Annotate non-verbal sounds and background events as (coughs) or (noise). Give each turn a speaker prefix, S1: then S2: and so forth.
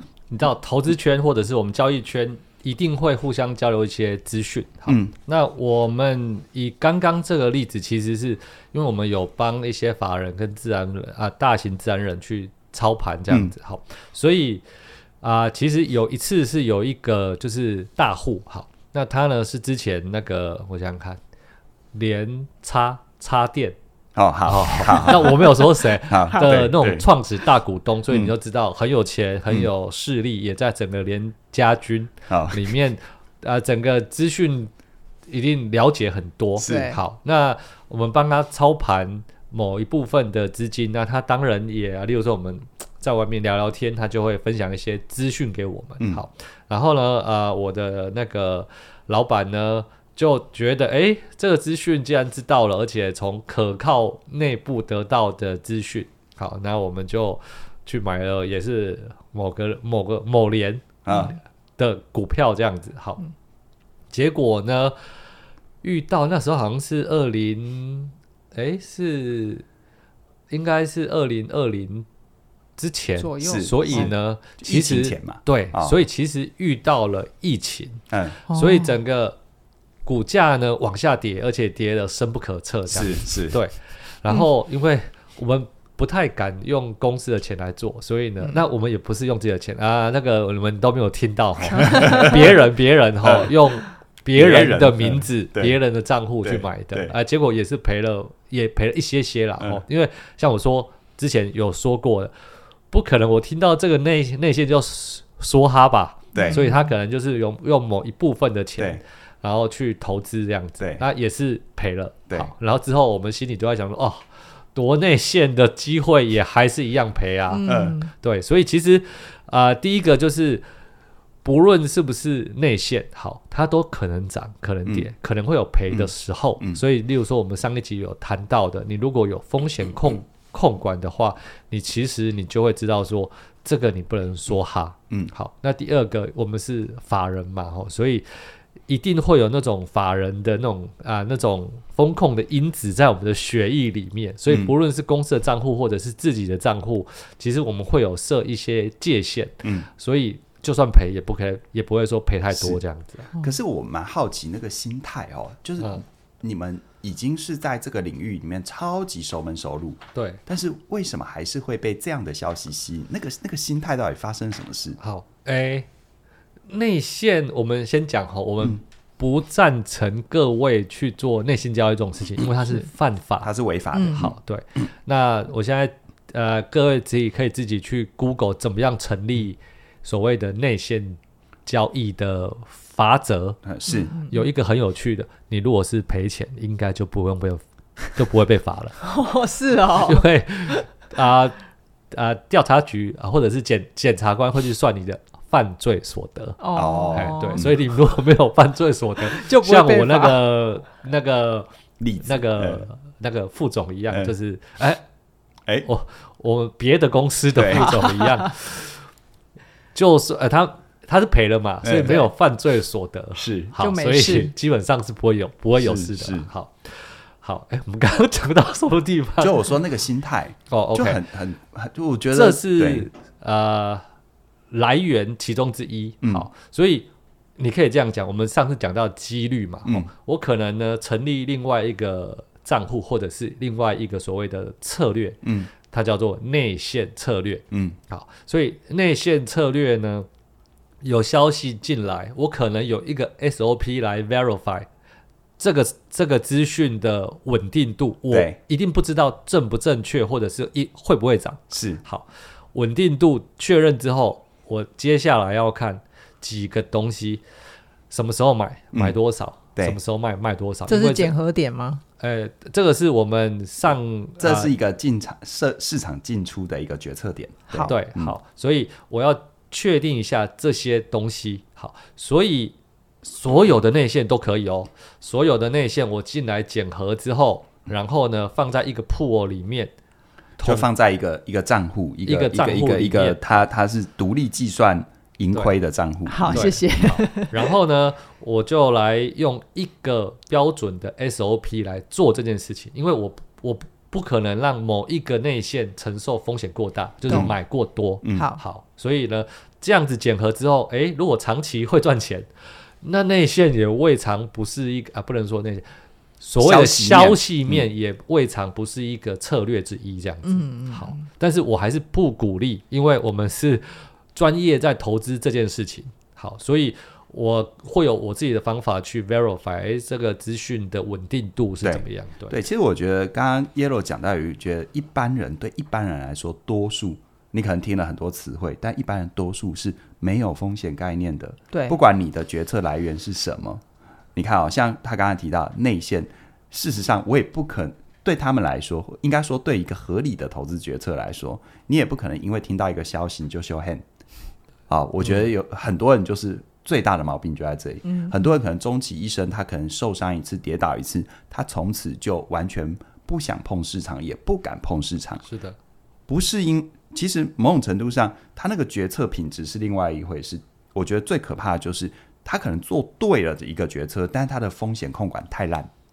S1: 你知道投资圈或者是我们交易圈一定会互相交流一些资讯。好，
S2: 嗯
S1: 那我们以刚刚这个例子，其实是因为我们有帮一些法人跟自然人啊、大型自然人去操盘这样子。
S2: 嗯
S1: 好，所以啊、其实有一次是有一个就是大户，好，那他呢是之前那个我想想看，连插插电，
S2: 哦，好好
S1: (laughs) 那我没有说谁，
S2: 好好，
S1: 的那
S2: 对
S1: 种
S2: 对嗯
S1: 创始大股东，所以你就知道很有钱、很有势力，也在整个联家军
S2: 好
S1: 里面，呃，整个资讯一定了解很多。
S2: 是
S3: 对
S1: 好，那我们帮他操盘某一部分的资金，那他当然也，例如说我们在外面聊聊天，他就会分享一些资讯给我们。
S2: 嗯
S1: 好，然后呢，呃，我的那个老板呢。就觉得，诶，这个资讯既然知道了，而且从可靠内部得到的资讯，好，那我们就去买了，也是某个某个某联
S2: 啊，
S1: 的股票这样子。好，
S3: 嗯
S1: 结果呢，遇到那时候好像是二零，哎，是应该是二零二零之前
S3: 左右
S2: 是嗯
S1: 所以呢，其
S2: 疫情
S1: 实
S2: 前嘛，
S1: 对，
S2: 哦
S1: 所以其实遇到了疫情，
S2: 嗯，
S3: 哦
S1: 所以整个股价呢往下跌，而且跌得深不可测，这样
S2: 是是，
S1: 对，然后因为我们不太敢用公司的钱来做，所以呢，
S2: 嗯
S1: 那我们也不是用自己的钱啊，那个你们都没有听
S2: (laughs)
S1: 到哈，别人别人哈用别人的名字、
S2: 嗯别人嗯对
S1: 别人的账户去买
S2: 对
S1: 的
S2: 对
S1: 啊，结果也是赔了，也赔了一些些啦
S2: 嗯
S1: 哦，因为像我说之前有说过的，不可能我听到这个内内线就说哈吧，
S2: 对
S1: 所以他可能就是用用某一部分的钱
S2: 对。
S1: 然后去投资这样子，
S2: 对
S1: 那也是赔了。
S2: 对
S1: 好，然后之后我们心里都在想说，哦，夺内线的机会也还是一样赔啊。
S3: 嗯
S2: 嗯，
S1: 对，所以其实啊、呃第一个就是不论是不是内线好，它都可能涨，可能跌，可能会有赔的时候。
S2: 嗯嗯嗯
S1: 所以，例如说我们上一集有谈到的，你如果有风险控、
S2: 嗯
S1: 控管的话，你其实你就会知道说这个你不能说哈。
S2: 嗯
S1: 好，那第二个我们是法人嘛，吼，所以。一定会有那种法人的那种啊、那种风控的因子在我们的血液里面，所以
S2: 嗯
S1: 不论是公司的账户或者是自己的账户，其实我们会有设一些界限，
S2: 嗯，
S1: 所以就算赔也不可以，也不会说赔太多
S2: 是
S1: 这样子啊。
S2: 可是我蛮好奇那个心态哦，就是
S1: 嗯
S2: 你们已经是在这个领域里面超级熟门熟路，
S1: 对，
S2: 但是为什么还是会被这样的消息吸引？那个那个心态到底发生什么事？
S1: 好，哎、内线我们先讲哈，我
S2: 嗯
S1: 们不赞成各位去做内线交易这种事
S2: (coughs)
S1: 情，因为它是犯法。
S2: 它是违法的，
S3: 嗯
S1: 好，对，那我现在呃，各位自己可以自己去 Google 怎么样成立所谓的内线交易的法则。
S2: 嗯，是
S1: 有一个很有趣的，你如果是赔钱，应该就不用被就不会被罚了。
S3: 哦是
S1: (laughs)
S3: 哦
S2: (laughs)
S1: 因，为啊啊，调、查局啊，或者是检检察官会去算你的犯罪所得。
S2: 哦
S1: 哎，对，所以你如果没有犯罪所得，
S3: 就 (laughs) 不会
S1: 像
S3: 被
S1: 我那
S3: 罚
S1: 个那个
S2: 例子呃
S1: 那个、
S2: 哎
S1: 那个副总一样，
S2: 嗯
S1: 就是哎，
S2: 哎
S1: 我我别的公司的
S2: 对
S1: 副总一
S2: (laughs)
S1: 样，就是呃，他他是赔了嘛，所以
S2: 嗯
S1: 没有犯罪所得， (laughs)
S2: 是
S1: 好，
S3: 就没
S1: 所以
S3: 事
S1: 基本上是不会有不会有事
S2: 是
S1: 的啦
S2: 是。
S1: 好，好，哎，我们刚刚讲到什么地方？
S2: 就我说那个心态
S1: 哦
S2: 就
S1: ，OK，
S2: 很很很，就我觉得
S1: 这
S2: 对
S1: 是呃来源其中之一。
S2: 嗯
S1: 好，所以你可以这样讲，我们上次讲到几率嘛，
S2: 嗯
S1: 哦我可能呢成立另外一个账户，或者是另外一个所谓的策略，
S2: 嗯
S1: 它叫做内线策略。
S2: 嗯
S1: 好，所以内线策略呢，有消息进来，我可能有一个 SOP 来 verify 这个这个资讯的稳定度，我
S2: 对
S1: 一定不知道正不正确，或者是一会不会涨。
S2: 是
S1: 好，稳定度确认之后，我接下来要看几个东西，什么时候买，
S2: 嗯
S1: 买多少。
S2: 对
S1: 什么时候卖卖多少？
S3: 这
S1: 因
S3: 是
S1: 为
S3: 检核点吗？
S2: 嗯
S1: 呃，这个是我们上
S2: 这
S1: 呃
S2: 是一个进场市市场进出的一个决策点，
S3: 好，
S1: 对，
S2: 嗯
S1: 好，所以我要确定一下这些东西。好，所以所有的内线都可以哦，所有的内线我进来检核之后，然后呢放在一个 pool 里面，
S2: 就
S1: 统
S2: 放在一个一个账户，一
S1: 一个
S2: 个一
S1: 账户
S2: 个一个
S1: 里
S2: 一个
S1: 面，
S2: 它它是独立计算盈亏的账户。
S3: 好，
S2: 嗯
S3: 谢谢。
S1: 然后呢，我就来用一个标准的 SOP 来做这件事情，因为我我不可能让某一个内线承受风险过大，就是
S3: 懂
S1: 买过多。
S2: 嗯
S3: 好，
S1: 好，所以呢，这样子检核之后，诶，如果长期会赚钱，那内线也未尝不是一个啊，不能说内线，所谓的消
S2: 消
S1: 息面嗯也未尝不是一个策略之一，这样子。
S3: 嗯，嗯
S1: 好，但是我还是不鼓励，因为我们是专业在投资这件事情。好，所以我会有我自己的方法去 verify 诶这个资讯的稳定度是
S2: 对
S1: 怎么样。对，
S2: 对，其实我觉得刚刚 Yellow 讲到，于觉得一般人对一般人来说，多数你可能听了很多词汇，但一般人多数是没有风险概念的。
S3: 对
S2: 不，管你的决策来源是什么，你看哦，像他刚才提到内线，事实上我也不可对他们来说，应该说对一个合理的投资决策来说，你也不可能因为听到一个消息你就 show hand。啊，我觉得有很多人就是最大的毛病就在这里，很多人可能终其一生，他可能受伤一次、跌倒一次，他从此就完全不想碰市场，也不敢碰市场。
S1: 是的，
S2: 不是因，其实某种程度上，他那个决策品质是另外一回事。我觉得最可怕的就是他可能做对了一个决策，但他的风险控管太烂，